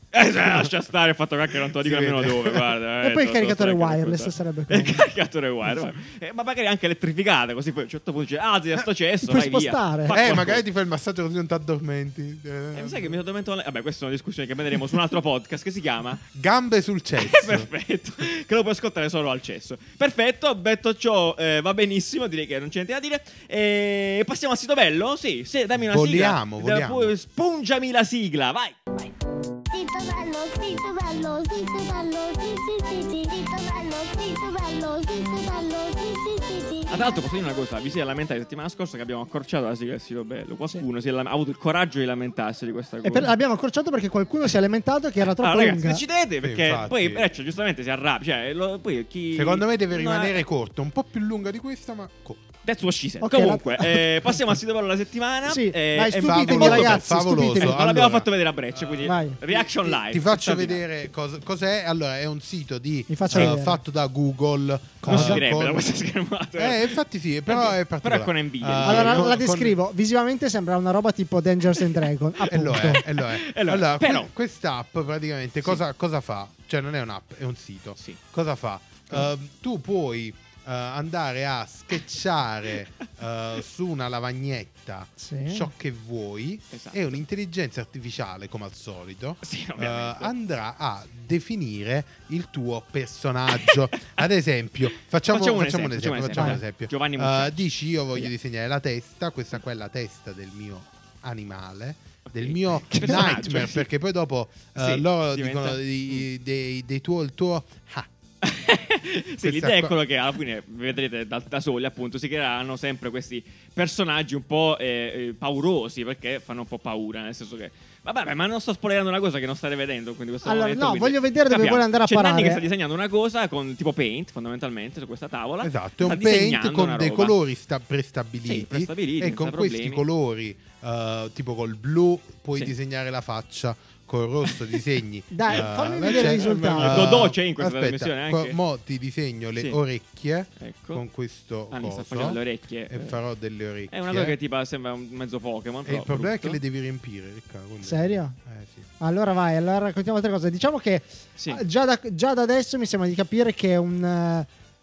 Eh, cioè, lascia stare, ho fatto cacca, non te lo dico Si nemmeno vede. dove, guarda. E poi il te lo- te lo caricatore sto neanche wireless raccontando. sarebbe Il comodo. caricatore wireless, eh, ma magari anche elettrificata, così poi a un certo punto dice, ah, sì, sto cesso, puoi vai via. spostare. Fa Eh, Eh, qualcosa. magari ti fai il massaggio così non ti addormenti. Eh, Eh, mi sai che mi sono addormentato... Vabbè, questa è una discussione che prenderemo su un altro podcast che si chiama... Gambe sul cesso. Perfetto, che lo puoi ascoltare solo al cesso. Perfetto, detto ciò, eh, va benissimo, direi che non c'è niente da dire. E passiamo al sito bello? Sì, sì, dammi una Vogliamo, sigla. Da- vogliamo. pu- Spungiami la sigla, vai. Zitto bello, zitto bello, zitto bello, sì sì sì sì, zitto bello, zitto bello, zitto bello, sì sì sì sì. Ah, tra l'altro posso dire una cosa, vi siete lamentati la settimana scorsa che abbiamo accorciato la sigla del sito bello. Qualcuno si è lam- ha avuto il coraggio di lamentarsi di questa cosa. E per- l'abbiamo accorciato perché qualcuno si è lamentato che era troppo Allora, Ah, ragazzi, lunga. decidete perché infatti. poi Breccia giustamente si arrabbia. Cioè, lo- poi chi... Secondo me deve No, rimanere corta, un po' più lunga di questa, ma corta. That's what she said. Ok, Comunque, la- eh, passiamo al sito bello della settimana. Sì, eh, vai, è stupitemi, molto ragazzi, favoloso. stupitemi. Non Allora, l'abbiamo fatto vedere a Breccia, quindi Vai. reaction Ti- live. Ti faccio Statina. vedere cosa- cos'è. Allora, è un sito di, Mi faccio eh, vedere. fatto da Google. Non si eh, direbbe con- da questa schermata. Eh, infatti sì, però è particolare. Però è Eh, con Nvidia. Ah, Allora con- la con- descrivo. Visivamente sembra una roba tipo Dangerous and Dragon. E Appunto. lo è, e lo è. E lo è. Allora, que- Però- quest'app praticamente cosa, cosa fa? Cioè, non è un'app, è un sito. Sì. Cosa fa? Ah. Ehm, tu puoi eh, andare a sketchare eh, su una lavagnetta Sì. ciò che vuoi Esatto. e un'intelligenza artificiale, come al solito, Sì, eh, ovviamente. andrà a definire il tuo personaggio. Ad esempio, facciamo, Facciamo un facciamo un esempio, esempio. facciamo Facciamo un un esempio. esempio. Giovanni Eh, Mucciacci. dici io voglio Vediamo. disegnare la testa, questa qua è la testa del mio animale, Ok. del mio Che personaggio, nightmare, sì. perché poi dopo eh, Sì, loro diventa- dicono dei, dei- dei tuo, il tuo... Ah, sì, l'idea è qua- quello che alla fine vedrete da, da soli, appunto, si creeranno sempre questi personaggi un po' eh, eh, paurosi perché fanno un po' paura, nel senso che. Vabbè, vabbè, ma non sto spoilerando una cosa che non state vedendo. Quindi in questo Allora, momento, no, quindi voglio vedere dove capiamo. vuole andare a C'è Nanni parare. che sta disegnando una cosa con tipo paint, fondamentalmente, su questa tavola. Esatto, è Sta un paint disegnando con una dei roba. colori sta- prestabiliti, Sì, prestabiliti, e senza con questi problemi. colori, eh, tipo col blu, puoi Sì. disegnare la faccia, col rosso disegni. Dai, eh, fammi la vedere cena. i risultati. Eh, Dodò c'è in questa aspetta, trasmissione qua- anche? Mo ti disegno le Sì. orecchie Ecco. con questo Ah, mi sta coso facendo le orecchie. e farò delle orecchie. È una cosa che tipo sembra un mezzo Pokémon. E il però problema è brutto. che le devi riempire, Riccardo. quindi- Serio? Eh sì. Allora vai, allora raccontiamo altre cose. Diciamo che Sì. Ah, eh, già, da, già da adesso mi sembra di capire che è un... eh,